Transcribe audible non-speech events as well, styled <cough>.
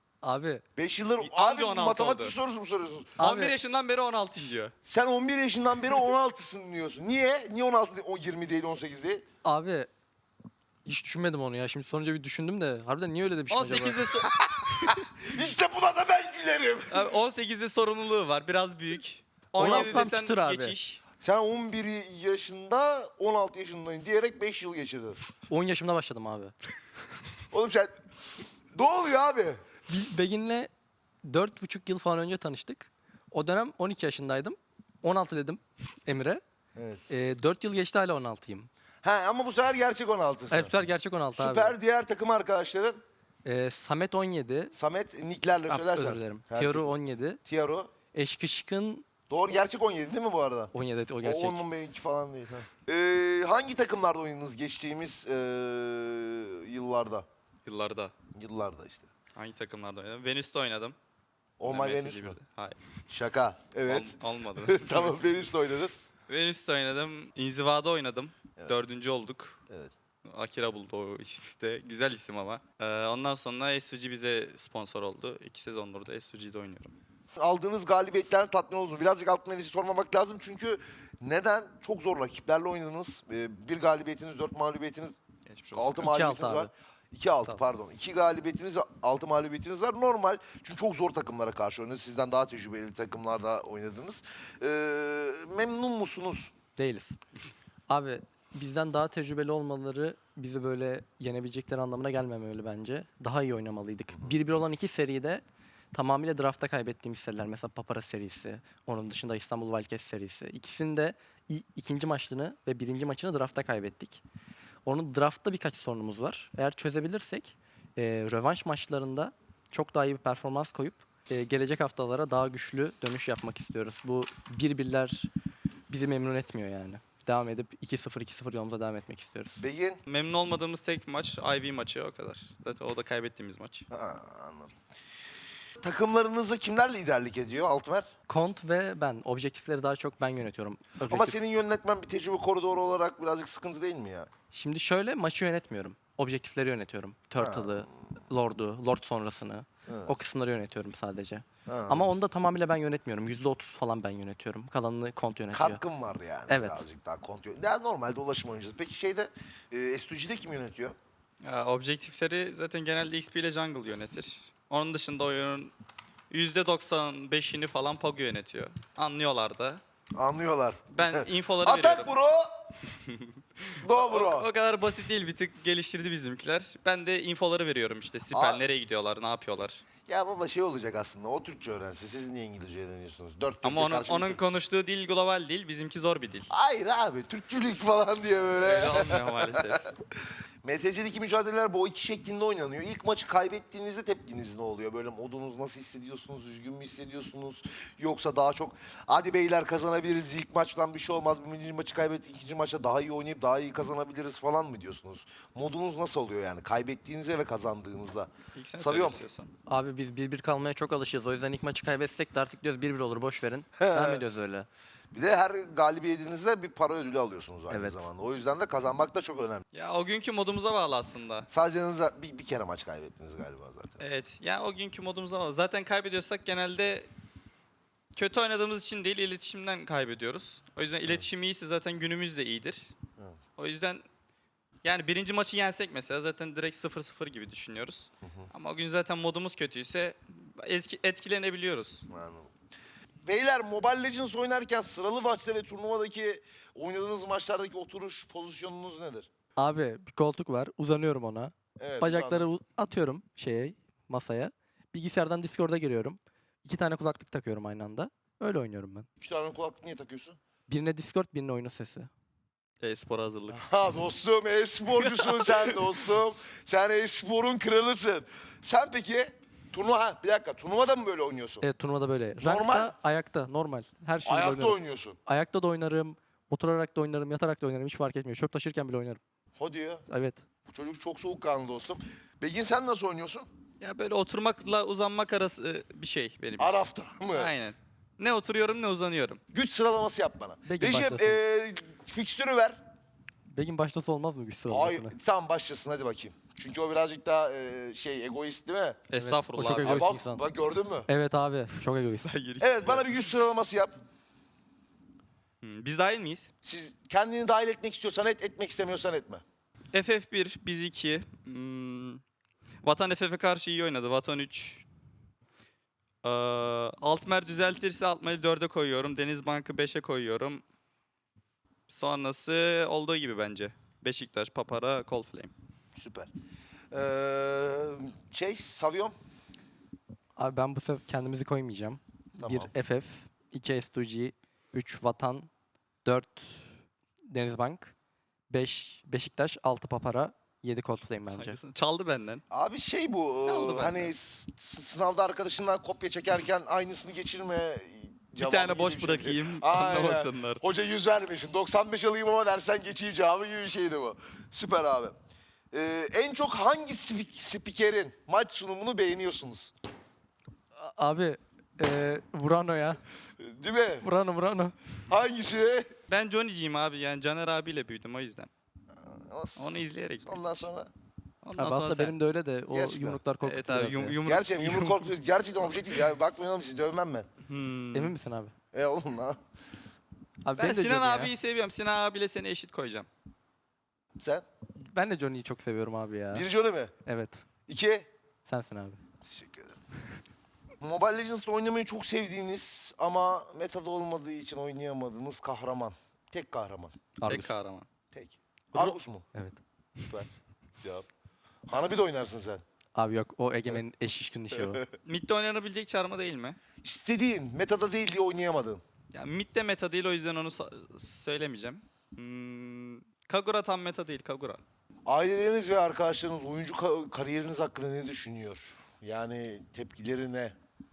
Abi, 5 yıldır Anca abi 16 matematik oldu. sorusu mu soruyorsunuz? Abi- 11 yaşından beri 16 diyor. Sen 11 yaşından beri 16'sın diyorsun. Niye? Niye 16 değil, o 20 değil 18 değil? abi hiç düşünmedim onu ya. Şimdi sonunca bir düşündüm de harbiden niye öyle demişim acaba? 18'de so- <laughs> İşte buna da ben gülerim. Abi 18'de sorumluluğu var. Biraz büyük. 16'dan 17 desen çıtır abi. geçiş. Sen 11 yaşında 16 yaşındayım diyerek 5 yıl geçirdin. 10 yaşımda başladım abi. Oğlum sen... Ne oluyor abi? Biz Begin'le 4,5 yıl falan önce tanıştık. O dönem 12 yaşındaydım. 16 dedim Emre. Evet. Ee, 4 yıl geçti hala 16'yım. Ha ama bu sefer gerçek 16'sın. Evet, süper gerçek 16 abi. Süper diğer takım arkadaşların Ee, Samet 17. Samet nicklerle Ah, söylersen. özür dilerim. Herkes- Tiaru 17. Tiaro. Eşkışkın Doğru gerçek 17 değil mi bu arada? 17 o O gerçek. onun benimki falan değil. Ha. Ee, hangi takımlarda oynadınız geçtiğimiz ee, yıllarda? Yıllarda. Yıllarda işte. Hangi takımlarda oynadım? Venüs'te oynadım. Oh my birde. Hayır. Şaka. Evet. Ol- olmadı. <laughs> tamam Venüs'te oynadın. Venüs'te oynadım. İnziva'da oynadım. Dördüncü olduk. Evet. Akira buldu o ismi de. Güzel isim ama. Ee, ondan sonra SUG bize sponsor oldu. İki sezondur da SUG'de oynuyorum. Aldığınız galibiyetler tatmin oldunuz. Birazcık alt menüsü sormamak lazım çünkü neden? Çok zor rakiplerle oynadınız. Ee, bir galibiyetiniz, dört mağlubiyetiniz, Geçmiş olsun. altı İki mağlubiyetiniz altı var. abi. 2 6 Tamam. pardon. 2 galibiyetiniz, 6 mağlubiyetiniz var. Normal. Çünkü çok zor takımlara karşı oynadınız. Sizden daha tecrübeli takımlarda oynadınız. Ee, memnun musunuz? Değiliz. <laughs> Abi bizden daha tecrübeli olmaları bizi böyle yenebilecekleri anlamına gelmemeli bence. Daha iyi oynamalıydık. 1-1 olan iki seride tamamıyla draftta kaybettiğimiz seriler. Mesela Papara serisi, onun dışında İstanbul Valkes serisi. İkisini de i- ikinci maçını ve birinci maçını draftta kaybettik. Onun draftta birkaç sorunumuz var. Eğer çözebilirsek e, rövanş maçlarında çok daha iyi bir performans koyup e, gelecek haftalara daha güçlü dönüş yapmak istiyoruz. Bu bir birler bizi memnun etmiyor yani. Devam edip 2-0 2-0 yolumuza devam etmek istiyoruz. Begin? Memnun olmadığımız tek maç IV maçı o kadar. Zaten o da kaybettiğimiz maç. Ha, anladım. Takımlarınızda kimler liderlik ediyor Altmer? Kont ve ben objektifleri daha çok ben yönetiyorum. Ama Objektif- senin yönetmen bir tecrübe koridoru olarak birazcık sıkıntı değil mi ya? Şimdi şöyle maçı yönetmiyorum. Objektifleri yönetiyorum. Turtle'ı, Lord'u, Lord sonrasını. O kısımları yönetiyorum sadece. Ha. Ama onu da tamamıyla ben yönetmiyorum. %30 falan ben yönetiyorum. Kalanını kont yönetiyor. katkım var yani. Evet. Birazcık daha kontrol. Ya normalde ulaşım oyuncusu. Peki şeyde e, S2G'de kim yönetiyor? Ya, objektifleri zaten genelde XP ile Jungle yönetir. Onun dışında oyunun %95'ini falan Pogo yönetiyor. Anlıyorlar da. Anlıyorlar. Ben infoları Atak veriyorum. bro. <laughs> Do O, bro. o kadar basit değil bir tık geliştirdi bizimkiler. Ben de infoları veriyorum işte. Sipel Aa. nereye gidiyorlar, ne yapıyorlar. Ya baba şey olacak aslında. O Türkçe öğrensin. Siz niye İngilizce öğreniyorsunuz? Dört Ama onun, onun konuştuğu dil global değil, bizimki zor bir dil. Hayır abi. Türkçülük falan diye böyle. Öyle olmuyor maalesef. <laughs> MTC'deki mücadeleler bu iki şeklinde oynanıyor. İlk maçı kaybettiğinizde tepkiniz ne oluyor? Böyle modunuz nasıl hissediyorsunuz? Üzgün mü hissediyorsunuz? Yoksa daha çok hadi beyler kazanabiliriz ilk maçtan bir şey olmaz. Birinci maçı kaybettik ikinci maça daha iyi oynayıp daha iyi kazanabiliriz falan mı diyorsunuz? Modunuz nasıl oluyor yani kaybettiğinizde ve kazandığınızda? İlk sen istiyorsan. Abi biz 1-1 kalmaya çok alışığız. O yüzden ilk maçı kaybetsek de artık diyoruz 1-1 olur boş verin. Devam ediyoruz öyle. Bir de her galibiyetinizde bir para ödülü alıyorsunuz aynı Evet. zamanda. O yüzden de kazanmak da çok önemli. Ya o günkü modumuza bağlı aslında. Sadece yanınıza bir, bir kere maç kaybettiniz galiba zaten. Evet. Ya o günkü modumuza bağlı. Zaten kaybediyorsak genelde kötü oynadığımız için değil, iletişimden kaybediyoruz. O yüzden iletişim iyiyse zaten günümüz de iyidir. Evet. O yüzden yani birinci maçı yensek mesela zaten direkt 0-0 gibi düşünüyoruz. Ama o gün zaten modumuz kötüyse etkilenebiliyoruz. Anladım. Beyler Mobile Legends oynarken sıralı maçta ve turnuvadaki oynadığınız maçlardaki oturuş pozisyonunuz nedir? Abi bir koltuk var. Uzanıyorum ona. Evet, Bacakları u- atıyorum şeye masaya. Bilgisayardan Discord'a giriyorum. İki tane kulaklık takıyorum aynı anda. Öyle oynuyorum ben. Üç tane kulaklık niye takıyorsun? Birine Discord, birine oyunun sesi. E-spor hazırlık. <laughs> Ha dostum e-sporcusun sen dostum. Sen e-sporun kralısın. Sen peki turnuva ha, bir dakika turnuvada mı böyle oynuyorsun? Evet turnuvada böyle. Normal. Rankta, ayakta, normal. Her şeyi Ayakta oynarım. oynuyorsun. Ayakta da oynarım, oturarak da oynarım, yatarak da oynarım. Hiç fark etmiyor. Çöp taşırken bile oynarım. Hadi ya. Evet. Bu çocuk çok soğukkanlı dostum. Begin sen nasıl oynuyorsun? Ya böyle oturmakla uzanmak arası e, bir şey benim. için. Arafta mı? Aynen. Ne oturuyorum ne uzanıyorum. Güç sıralaması yap bana. Begin Recep başlasın. e, fikstürü ver. Begin başlasa olmaz mı güç Ay, sıralamasına? sen başlasın hadi bakayım. Çünkü o birazcık daha e, şey egoist değil mi? Estağfurullah. o çok abi. egoist. Bak, insan. bak gördün mü? Evet abi. Çok egoist. Evet bana bir güç sıralaması yap. Hmm, Biz dahil miyiz? Siz kendini dahil etmek istiyorsan et, etmek istemiyorsan etme. FF1, biz 2. Hmm, Vatan FF'e karşı iyi oynadı. Vatan 3. Ee, Altmer düzeltirse Altmer'i 4'e koyuyorum. Denizbank'ı 5'e koyuyorum. Sonrası olduğu gibi bence. Beşiktaş, Papara, Cold Flame. Süper. Ee, şey, Savion. Abi ben bu sefer kendimizi koymayacağım. Tamam. 1 FF, 2 S2G, 3 Vatan, 4 Denizbank, 5 Beşiktaş, 6 Papara, 7 Coldplay bence. Hangisini? Çaldı benden. Abi şey bu, Çaldı e, benden. hani sınavda arkadaşından kopya çekerken aynısını geçirme. Bir tane boş bir bırakayım. Anlamasınlar. Hoca yüz vermesin. 95 alayım ama dersen geçeyim cevabı gibi bir şeydi bu. Süper abi. Ee, en çok hangi spik- spikerin maç sunumunu beğeniyorsunuz? Abi eee Vurano ya. Değil mi? Vurano Vurano. Hangisi? Ben Johnny'ciyim abi. Yani Caner abiyle büyüdüm o yüzden. Onu izleyerek. Ondan sonra. Ondan Abi sonra aslında sen. benim de öyle de o Gerçekten. yumruklar korkuttu Evet abi biraz yum, ya. yumruk. Gerçekten yumruk korkuyor. Gerçekten objektif. Ya bakmayalım sizi dövmem ben. Hmm. Emin misin abi? E oğlum lan. Abi Ben benim de Sinan Johnny ya. abiyi seviyorum. Sinan abiyle seni eşit koyacağım. Sen? Ben de Johnny'yi çok seviyorum abi ya. Bir Johnny mi? Evet. İki. Sensin abi. Teşekkür ederim. Mobile Legends'da oynamayı çok sevdiğiniz ama metada olmadığı için oynayamadığınız kahraman. Tek kahraman. Argus. Tek kahraman. Tek. Argus mu? Evet. Süper. Cevap. Hanabi de oynarsın sen. Abi yok o Egemen'in eşişkin işi o. <laughs> Mid'de oynanabilecek çarmı değil mi? İstediğin, metada değil diye oynayamadığın. Ya mid de meta değil o yüzden onu sa- söylemeyeceğim. Hmm, Kagura tam meta değil Kagura. Aileleriniz ve arkadaşlarınız oyuncu ka- kariyeriniz hakkında ne düşünüyor? Yani tepkileri ne?